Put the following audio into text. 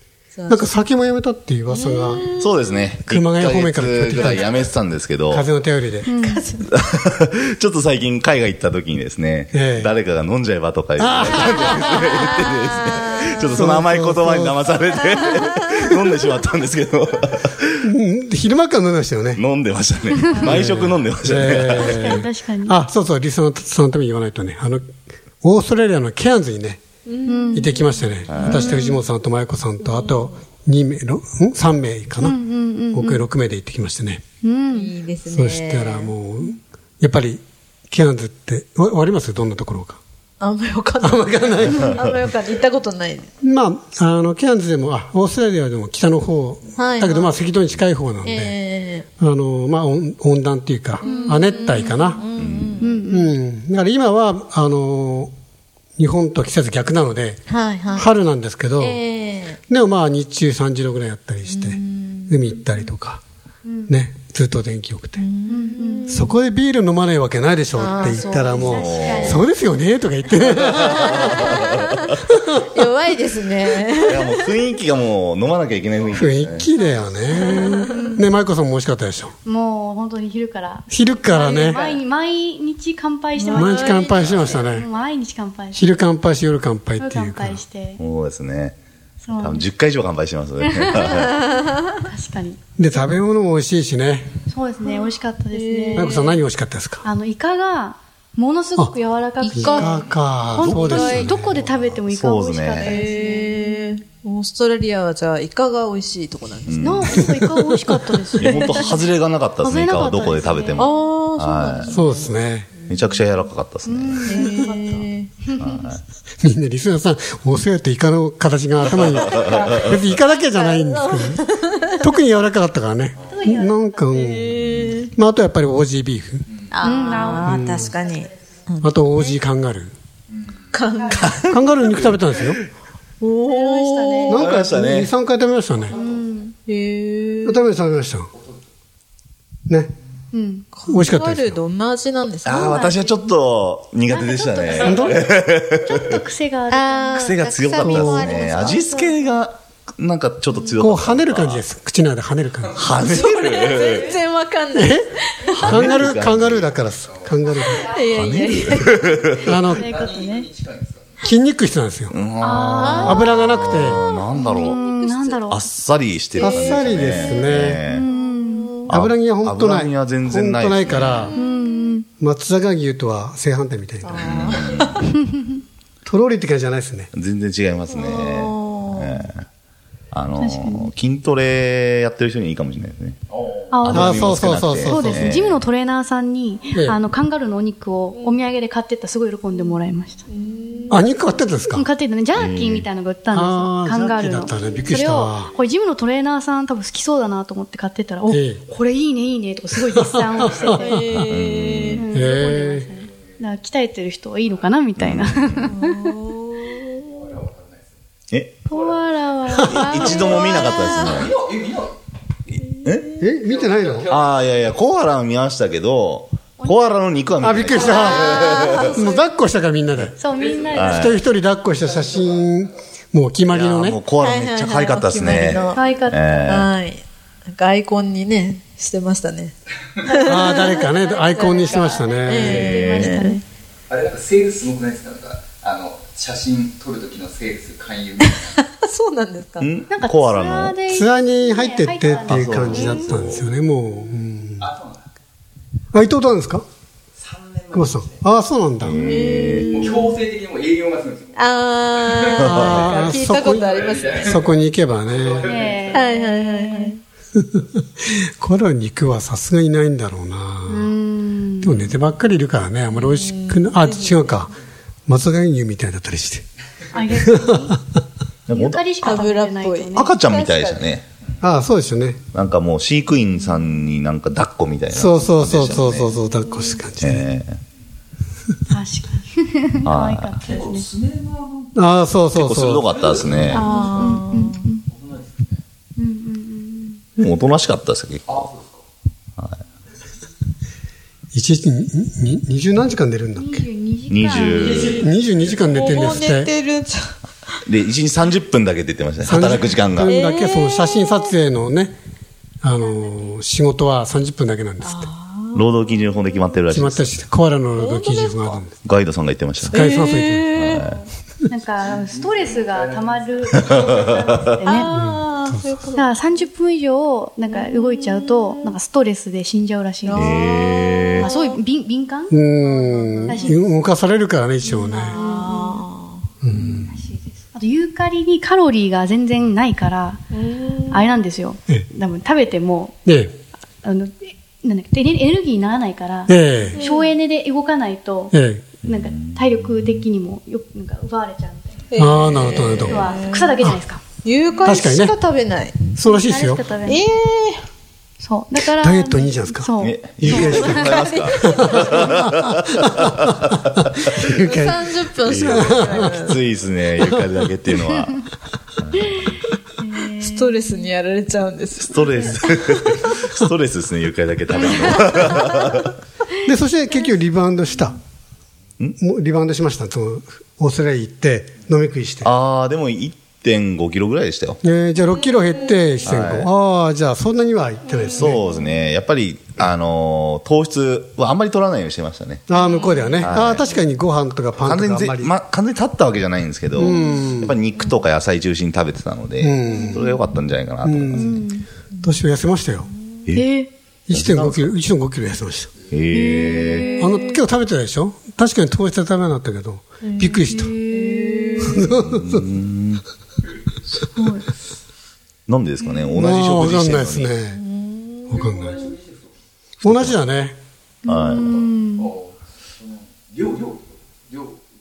なんか酒もやめたっていう噂が、そうですね熊谷方面から聞こえてきた1ヶ月ぐらいやめてたんですけど風の頼りで。 ちょっと最近海外行った時にですね、ええ誰かが飲んじゃえばとか言って言ってですねちょっとその甘い言葉に騙されて飲んでしまったんですけどうん昼間から飲んでましたよね。 飲んでましたね毎食飲んでましたね、えー確かに。あ、そうそう、リスナーさんのために言わないとね、あの、オーストラリアのケアンズにね、いてきましてね、私と藤本さんと舞子さんと、あと、2名、ろん ?3 名かな合計6名で行ってきましてね。うん。いいですね。そしたらもう、やっぱり、ケアンズって、わわかりますどんなところか。あんまりわかんない。あんまりわかんない。行ったことない。まあ、あの、ケアンズでも、あ、オーストラリアでも北の方、はいだけど、まあ、赤道に近い方なんで、ええあのまあ、温温暖っていうか、亜熱帯かな、うんだから今はあの日本と季節逆なので、はいはい。春なんですけど、ええでもまあ日中30度ぐらいあったりして、海行ったりとか、ね、ずっと天気良くて、そこでビール飲まないわけないでしょって言ったら、もう、そうですよねとか言って、弱いですね。いやもう雰囲気がもう飲まなきゃいけない雰囲気ですね雰囲気だよね。ね、舞子さんも美味しかったでしょ。もう本当に昼から。昼からね、毎日毎日乾杯してま毎し日た。乾杯してましたね。毎日乾杯して。昼乾杯し夜乾杯ってい乾うか杯。して。そうですね。そ多う分10回以上乾杯してますね。 確かに。で、食べ物も美味しいしね。そうですね。美味しかったですねまゆ。こさん何美味しかったですかあの、イカが、ものすごく柔らかくて。イカか。そ本うで当すよに、ねどこで食べてもイカ美味しかったです。ええオーストラリアはじゃあ、イカが美味しいとこなんですね。なんかイカ美味しかったですいやね。本当外れがなかったですね。イカはどこで食べても。あはあ、そうなんそうですね。い。めちゃくちゃ柔らかかったですね。だね。みんなリスナーさん、お世話ってイカの形が頭に。別にイカだけじゃないんですけどね。特に柔らかかったからね。なんか、うんまあ、あとやっぱりオージービーフ。ああ、確かに。あとオージーカンガルー。カンガルカンガルー肉食べたんですよ。なんか食べおましたね2、3回食べましたね。へえ。食べました、食べました。ね。うん。美味しかったカでンガすルーよ。どんな味なんですああ、か私はちょっと苦手でしたね。ちょっと癖がある。あ癖が強かったですね。味付けが、なんかちょっと強こうかった。跳ねる感じです。口の中で跳ねる感じ。跳ねる全然わかんない。カンガルー、カンガルーだからっす。カンガルー。いやいやいや。あの、そういうことね。筋肉質なんですよ。油がなくて、なんだろうう。ん、なんだろうあっ。さりしてる感じあっさりですねね。油には本当ない。油には全然ない本当ですなねいから、松坂牛とは正反対みたいな。 とろりって感じじゃないですね。全然違いますね。ええあの、筋トレやってる人にいいかもしれないですね。ああ脂身も少なくてそうそうそうそうですね。ジムのトレーナーさんにええ、あの、カンガルーのお肉をお土産で買ってったすごい喜んでもらいました。あ、肉買ってたんですかうん買ってったね、ジャーキーみたいなのが売ったんあーですよ。カンガルージャーキーだったねびっの。くりそしれたわを、これジムのトレーナーさん多分好きそうだなと思って買ってったら、おええ、これいいねいいねとかすごい絶賛をして て。えうんへえだから鍛えてる人はいいのかなみたいな。えわらわら。一度も見なかったですね。え、見てないのああ、いやいや、コアラを見ましたけど、コアラの肉は見あ、たびっくり した。もう抱っこしたからみんなで。そう、みんなで。一人一人抱っこした写真、もうお決まりのいやもうね。コアラめっちゃ可愛かったですはいはねい。はい可愛かった。えーはい。なんかアイコンにね、してましたね。ああ、誰かね、アイコンにしてましたね。いましたね。あれなんかセールスすごくないですかなんかあの写真撮る時のセールス勧誘みたいな そうなんですかんなんかツコアアラーの。でツアーに入ってってっていう感じだったんですよね、もう。うんあ、伊藤となんですか熊さん。ああ、そうなんだ。もう強制的にもう営業がするんですよああーあ、聞いたことありますね。そこに行けばね。ねはいはいはいはい。コアラの肉はさすがにないんだろうな。でも寝てばっかりいるからね、あんまり美味しくな、あ、違うか。松阪牛みたいだったりして。あ げる。なんかゆ本当かりしか食べてないと油っぽね。赤ちゃんみたいでしたね。ああ、そうですよね。なんかもう飼育員さんになんか抱っこみたいな、。そうそうそうそうそううそう、抱っこした感じで。ええ確かに。可愛かったですね。ああ、そうそう結構鋭そかったですね。うんうんうん。でもおとなしかったですよ結構。う。一日に、に、20何時間寝るんだっけ22時間。 20 ?22 時間寝てるんでもうす寝って。てるじで、1日30分だけ出てましたね。働く時間が。 30分だけ、その写真撮影のね、あのー、仕事は30分だけなんですって。労働基準法で決まってるら決しいまでったす。し、コアラの動き順があるんです。ガイドさんが言ってました。外産水でなんか、ストレスが溜 まる人だったんですってね。ゃん。そういうこだから30分以上、なんか動いちゃうと、なんかストレスで死んじゃうらしいです。まあそういう敏敏感らうーん動かされるからね一応ねしいです。あと、ユーカリにカロリーが全然ないから、あれなんですよえ。多分食べても、えあの、えなんだっけ、エネエネルギーにならないからえ、え省エネで動かないとえ、えなんか体力的にもよくなんか奪われちゃうみたいえな。ああなるほどなるほ要どは草だけじゃないですか。と。有害しか確食べない。そうらしいですよあれしか食べないええそう。だから。ダイエットにいいじゃないですかそう。え、い いですかございますかー、30分しか食べない。きついですね、ゆかりだけっていうのは。ストレスにやられちゃうんです。ストレ ス、ストレスですね、ゆかりだけ食べるのは。 でそして結局リバウンドしたもうリバウンドしましたそのオーストラリア行って飲み食いして、 あー、でも1.5キロぐらいでしたよ。えーじゃあ6キロ減って7.5、ああじゃあそんなには行ってないですねそうですね。やっぱり、あのー、糖質はあんまり取らないようにしてましたね。ああ向こうではね、ああ確かにご飯とかパンと完かあん全にまぜ、り、ま、完全に立ったわけじゃないんですけど、やっぱり肉とか野菜中心に食べてたので、それが良かったんじゃないかなと思いますね。年を痩せましたよえー1.5キロ1.5キロ痩せましたへえ。あの結構食べてないでしょ確かに糖質は食べなかったけどびっくりした なんでですかね同まじあ食事してるのわかんないにですね。わかんない。同じだね。は量量量い。